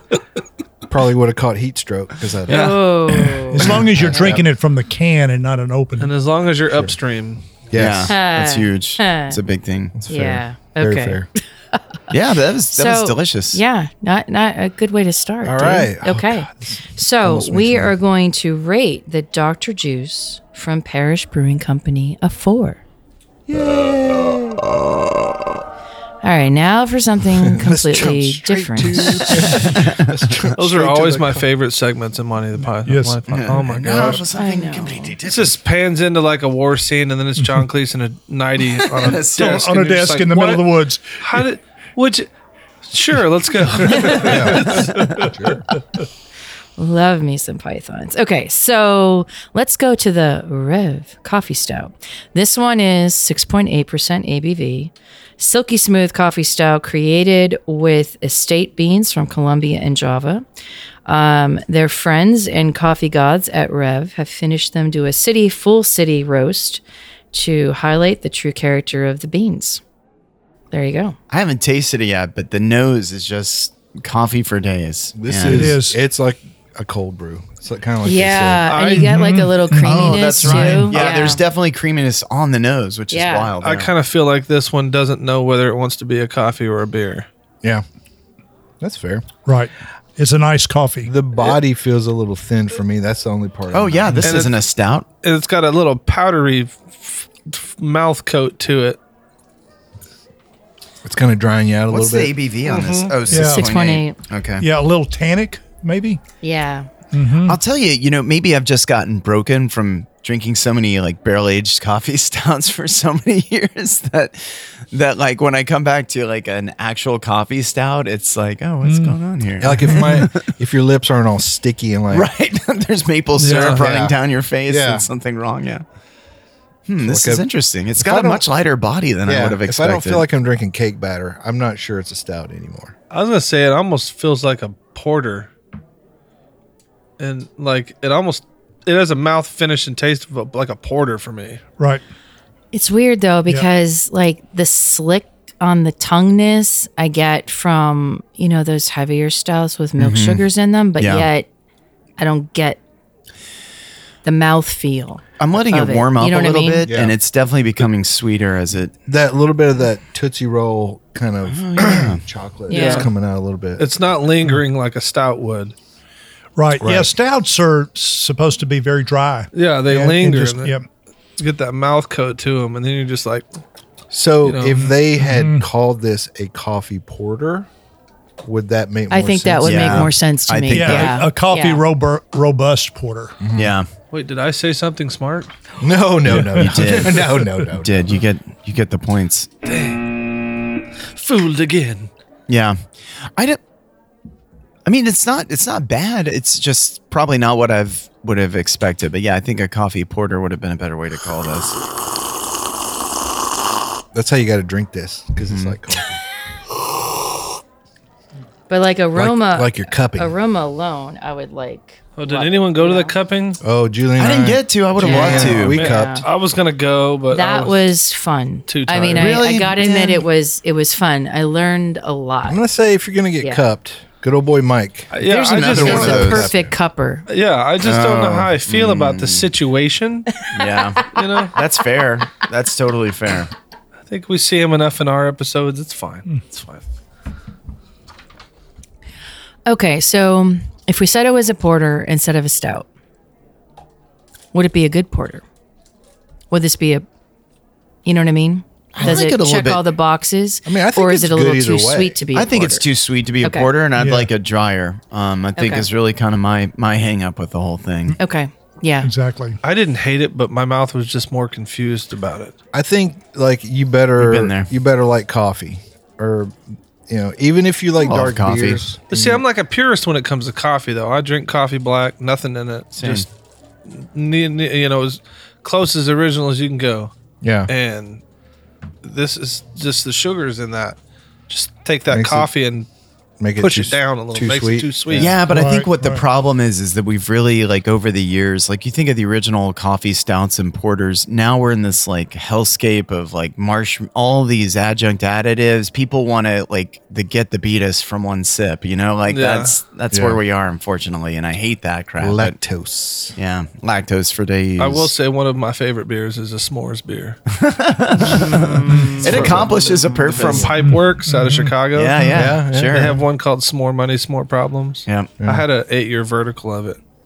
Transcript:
probably would have caught heat stroke because I yeah. Oh, As long as you're drinking it from the can and not an open. And as long as you're upstream, Yeah, yes. that's huge. Huh. It's a big thing. yeah. Very Okay. fair. Yeah, that was that So, was delicious. Yeah, not not a good way to start. All dude. right. Oh, Okay. so we are going to rate the Dr. Juice from Parish Brewing Company a four. All right, now for something completely different. those are always my favorite segments in Monty the Python. Yes. Monty Python. Oh my gosh. I know. This just pans into like a war scene, and then it's John Cleese in a nighty on a desk, on a and you're just desk like, in the middle "What? of the woods. How did? Would you? Sure, let's go. Love me some pythons. Okay, so let's go to the Rev Coffee Stout. This one is 6.8% ABV, silky smooth coffee stout created with estate beans from Colombia and Java. Um, their friends and coffee gods at Rev have finished them to a city full city roast to highlight the true character of the beans. There you go. I haven't tasted it yet, but the nose is just coffee for days. This And is, is. It's like a cold brew. It's like, kind of like Yeah, said. and and you you get like a little creaminess Oh, that's too. right. Yeah, there's definitely creaminess on the nose, which Yeah. is wild. I kind of feel like this one doesn't know whether it wants to be a coffee or a beer. you said. Yeah. That's fair. Right. It's a nice coffee. The body feels a little thin for me. That's the only part. Oh I'm yeah, this And isn't a stout. And it's got a little powdery f- f- mouth coat to it. not- It's kind of drying you out a What's little the bit. Mm-hmm. ABV on this? Oh, Yeah. 6.8. Okay. Yeah, a little tannic, maybe. yeah. I'll tell you, you know, maybe I've just gotten broken from drinking so many like barrel aged coffee stouts for so many years that that like when I come back to like an actual coffee stout, it's like, oh, Mm. what's going on here? Like if my if your lips aren't all sticky and like right. There's maple syrup Yeah. running down your face Yeah. and something wrong. Yeah. Hmm, this Like is a- interesting. It's I got a don't- much lighter body than I would have if expected. I don't feel like I'm drinking cake batter, I'm not sure it's a stout anymore. I was gonna say it almost feels like a porter, and like it almost it has a mouth finish and taste of a, like a porter for me. Right. It's weird though because like the slick on the tongueness I get from you know those heavier styles with milk sugars in them, but Yeah. yet I don't get the mouth feel. I'm letting of it it. warm You up know a what I little mean? bit, and Yeah. it's definitely becoming sweeter as it. That little bit of that Tootsie Roll kind of Oh, chocolate Yeah. is coming out a little bit. It's not lingering like a stout would. Right. Yeah, Right. stouts are supposed to be very dry. Yeah, they And- and linger. just- and they yep. Get that mouth coat to them, and then you're just like, so know. if they had Mm-hmm. called this a coffee porter, would that make more I think that sense? would Yeah. make more sense to I me. think Yeah, Yeah. Mm-hmm. a- a coffee Yeah. robur- robust porter. Yeah, "Wait, did I say something smart?" No, no, no. You did. no, no, no. did you get you get the points? Fooled again. Yeah, I don't. I mean, it's not it's not bad. It's just probably not what I've would have expected. But yeah, I think a coffee porter would have been a better way to call this. That's how you got to drink this because Mm-hmm. it's like coffee. But like aroma, Like, like your cupping. aroma alone, I would like. Oh, did anyone go to the cupping? oh, Julian. I didn't get to. I would have loved Yeah, to. we Man, cupped. I was gonna go, but That was fun. Too I mean, tired. I, I Really? gotta admit, Yeah. it was it was fun. I learned a lot. I'm going to say if you're going to get Yeah. cupped, good old boy Mike. yeah. There's I another just one It's of a those. perfect cupper. yeah. I just don't know how I feel about the situation. yeah, You know, that's fair. That's totally fair. I think we see him enough in our episodes. It's fine. It's fine. Okay, so if we said it was a porter instead of a stout, would it be a good porter? Would this be a, you know what I mean? Does like it, it a little check bit. all the boxes? I mean, I think or is it's it a little good too either way. sweet to be? I I think it's too sweet to be a Okay. porter, and I'd Yeah. like a dryer. Um, I think Okay. is really kind of my my hang up with the whole thing. Okay, yeah, Exactly. I didn't hate it, but my mouth was just more confused about it. I think like you better You've been there. you better like coffee or You know, even if you like love dark coffee. beers, But see, I'm like a purist when it comes to coffee, though. I drink coffee black, nothing in it. Just ne- ne- you know, as close as original as you can go. yeah, And this is just the sugars in that. Just take that Makes it- coffee and make it push too it s- down a little. too Makes sweet. it too sweet. Yeah, but I think Right, what the right. problem is is that we've really like over the years, like you think of the original coffee stouts and porters. Now we're in this like hellscape of like marsh, all these adjunct additives. People want to like the get the beatus from one sip, you know, like Yeah. that's that's Yeah. where we are, unfortunately, and I hate that crap. but- lactose. yeah, lactose for days. I will say one of my favorite beers is a s'mores beer it accomplishes a from Mm-hmm. purpose. Pipe Works out of Chicago. yeah, Yeah, yeah, yeah. sure. They have one called S'more Money, S'more Problems. Yeah. I had an eight year vertical of it.